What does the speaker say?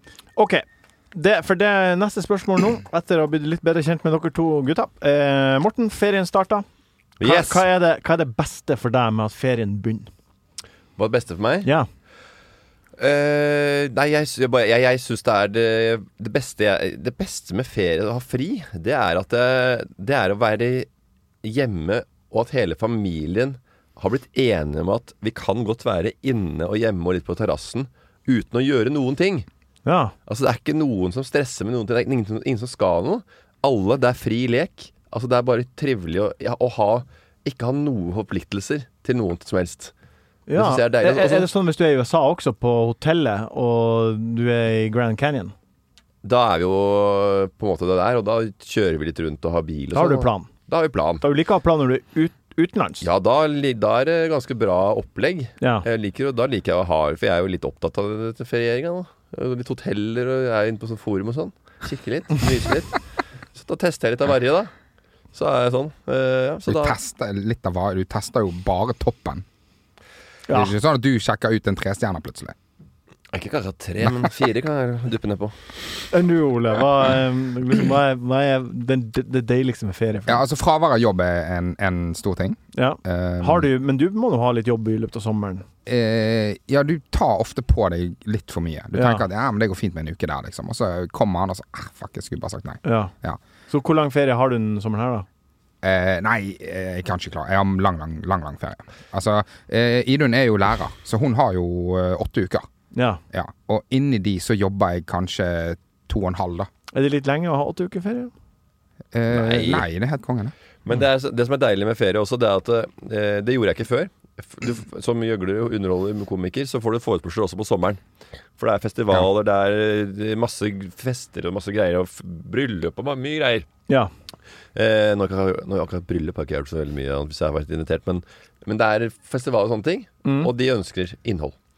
OK. Det, for det neste spørsmål nå, etter å ha blitt litt bedre kjent med dere to gutta eh, Morten, ferien starta. Hva, Yes! hva, er det, hva er det beste for deg med at ferien begynner? Var det beste for meg? Ja. Eh, nei, jeg, sy- jeg, bare- jeg, jeg syns det er det, det beste jeg, Det beste med ferie, å ha fri, det er at det, det er å være hjemme, og at hele familien har blitt enige om at vi kan godt være inne og hjemme og litt på terrassen uten å gjøre noen ting. ja. Altså Det er ikke noen som stresser med noen ting. Det er ingen, som- ingen som skal noe. Alle, det er fri lek. Altså Det er bare trivelig å, ja, å ha ikke ha noen forpliktelser til noen som helst. Ja. synes jeg er Er, deilig. er, er det sånn hvis du er i USA også, på hotellet, og du er i Grand Canyon? Da er vi jo på en måte det der, og da kjører vi litt rundt og har bil og Da har sånn, du da. plan. Da har vi plan. Da vil du ikke ha plan når du er ut, utenlands. Ja, Eh. da, li- da er det ganske bra opplegg. Ja. Jeg liker, og da liker jeg å ha For jeg er jo litt opptatt av dette ferieringa. da. Og Litt hoteller, og jeg er inne på sånn forum og sånn. Kikker litt, myser litt. Så da tester jeg litt av varje, da. Så er jeg sånn. eh, ja, så Du da, tester, litt av, hva- du tester jo bare toppen. Det Ja. er ikke sånn at du sjekker ut en trestjerne plutselig. Jeg kan Ikke kanskje ha tre, men fire kan jeg duppe ned på. Enn du, Ole. Hva, eh, liksom, hva er, hva er den, det, det deiligste med ferie? for Ja, deg? altså Fravær av jobb er en, en stor ting. Ja. Eh, Har du, men du må nå ha litt jobb i løpet av sommeren. eh, ja, du tar ofte på deg litt for mye. Du Ja. tenker at ja, men det går fint med en uke der, liksom. Og så kommer han og så ah, Fuck, jeg skulle bare sagt nei. Ja. Ja. Så hvor lang ferie har du denne sommeren her, da? Eh, nei, eh, jeg kan ikke klare Jeg har lang, lang, lang, lang ferie. Altså, eh, Idun er jo lærer, så hun har jo eh, åtte uker. Ja. Ja. Og inni de så jobber jeg kanskje to og en halv, da. Er det litt lenge å ha åtte uker ferie? Eh, nei. Nei. det er helt kongen, det. Men det, er, så- det som er deilig med ferie også, det er at eh, det gjorde jeg ikke før. F- Du, f- som gjøgler og underholder med komiker, så får du forespørsler også på sommeren. For det er festivaler, det er, det er masse fester og masse greier, og f- bryllup og ma- mye greier. Ja. Eh, nå har jeg- nå har jeg akkurat bryllup har jeg ikke gjort så veldig mye hvis jeg har vært invitert, men, men det er festivaler og sånne ting, og de ønsker innhold.